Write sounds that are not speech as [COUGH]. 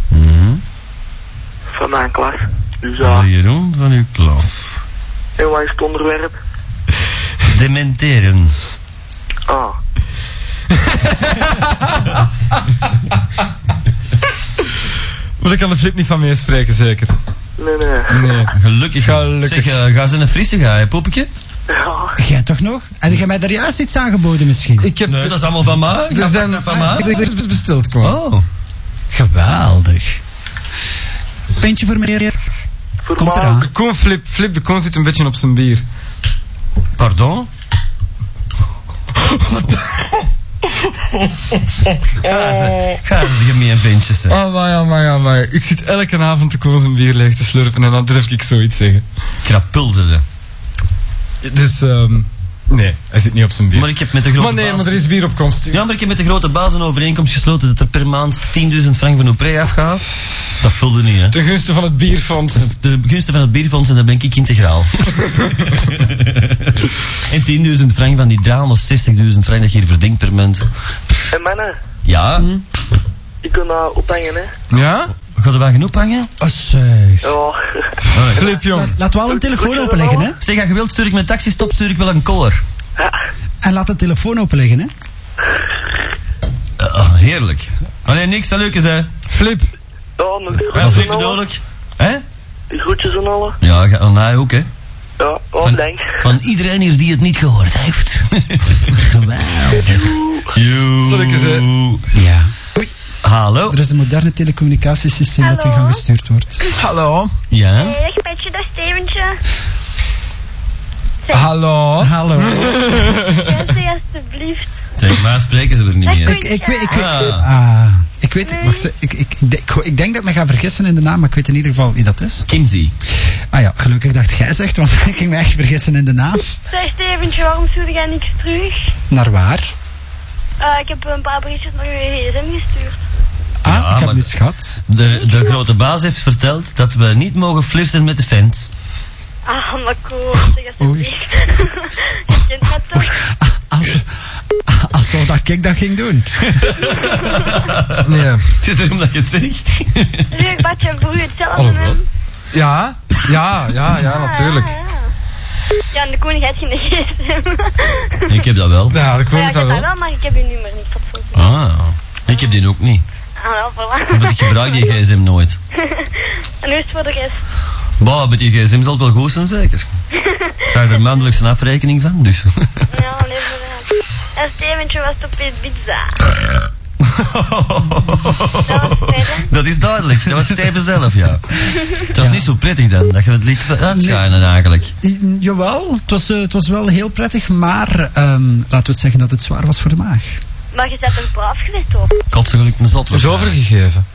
Mhm. van mijn klas. Dus ja, Jeroen van uw klas. en wat is het onderwerp? Dementeren. Ah. Maar ik kan de Flip niet van meespreken, zeker. Nee, nee. [LAUGHS] Nee. Gelukkig. Gelukkig. Zeg, eh, ga ze een frisse ga, hè, poepetje? Ja. Jij toch nog? En jij mij daar juist iets aangeboden misschien? Ik heb... Nee, dat is allemaal van mij. er zijn... Ah, van mij. Ik denk dat het besteld kwam. Oh. Geweldig. Pintje voor meneer. Voor Komt mij- eraan. De koon, Flip, Flip, de koon zit een beetje op zijn bier. Pardon? Ga ze, ga ze de gemeen ventjes zijn. Oh, maar ja, maar ja, maar. Ik zit elke avond de koon zijn bier leeg te slurpen en dan durf ik zoiets zeggen. Krapul ze. de. Dus, ehm... Nee, hij zit niet op zijn bier. Maar ik heb met de grote Maar nee, baas- maar er is bier op komst. Ja, maar ik heb met de grote baas een overeenkomst gesloten dat er per maand 10.000 frank van Opré afgaat. Dat vulde niet, hè. Ten gunste van het bierfonds. De gunsten van het bierfonds en dan ben ik [LAUGHS] integraal. en 10.000 frank van die 360.000 frank dat je hier verdient per maand. En mannen, Ja, Hm. ik kan eh, ophangen, hè. Ja? gaat er wel genoeg hangen? Ah, Oh, zeg. Ja. [LAUGHS] Flip, jong. Laat, laat wel een telefoon openleggen, hè. Zeg, als je wilt stuur ik mijn taxi stop, stuur ik wel een koller. En laat de telefoon openleggen, hè. Eh, heerlijk. Alleen niks, dat leuk is hè. Flip. Ja, mijn Wel groetjes zeker en alle. duidelijk. Hè? Die groetjes en alle. Ja, ga- aan mij ook hè. Ja, oh, Van- dank. Van iedereen hier die het niet gehoord [LAUGHS] heeft. Geweldig. Joe. Zal ik eens, eh, hè? Ja. Hallo. Er is een moderne telecommunicatiesysteem dat in Hallo? gang gestuurd wordt. Hallo. Ja. Hey, dag Petje, dag Steventje. Hallo. Hallo. [LAUGHS] Kijk ze alsjeblieft. Tegen mij spreken ze er niet meer. Ik, ik, weet- ik, weet- Ah. ah, ik weet... Wacht, ik, ik, ik, ik, ik denk dat ik me ga vergissen in de naam, maar ik weet in ieder geval wie dat is. Kimsey. Ah ja, gelukkig dat jij zegt, want [LAUGHS] ik ging me echt vergissen in de naam. Zeg Steventje, waarom stuurde jij niks terug? Naar waar? Eh, ik heb een paar berichtjes naar je gsm gestuurd. Ah, Ja, ik heb maar- niets gehad. [LAUGHS] De, de grote baas heeft verteld dat we niet mogen flirten met de fans. Ah, maar cool, zeg alsjeblieft. [LAUGHS] je kent dat toch? Ah, als, ah, als zo dat ik dat ging doen. Nee. Het [LAUGHS] is erom dat je het zegt. Leuk, Badje, voor u hetzelfde, Oh, hè? wel. Ja? Ja, ja, ja, Ah, natuurlijk. ja. Ja, en de koning heeft geen [LAUGHS] gsm. ik heb dat wel. Ja, dat Ja, komt ik heb wel. dat wel, maar ik heb uw nummer niet. Dat voelt niet. Ah. Ik heb die ook niet. Ah, wel, voilà. Want ik gebruik die gsm nooit. [LAUGHS] En nu is het voor de rest. Bah, met die gsm zal het wel goed zijn, zeker. Ga je er maandelijks een afrekening van, dus. [LAUGHS] Ja, nee, inderdaad. En Steventje was op in pizza. dat is duidelijk. Dat was Steven zelf, ja. Het was niet zo prettig dan, dat je het liet uitschijnen eigenlijk. I- Jawel, het was, eh, het was wel heel prettig, maar ehm, laten we het zeggen dat het zwaar was voor de maag. Maar je zet een braaf gezicht op. Kotsegelijk een zot. Dat is overgegeven.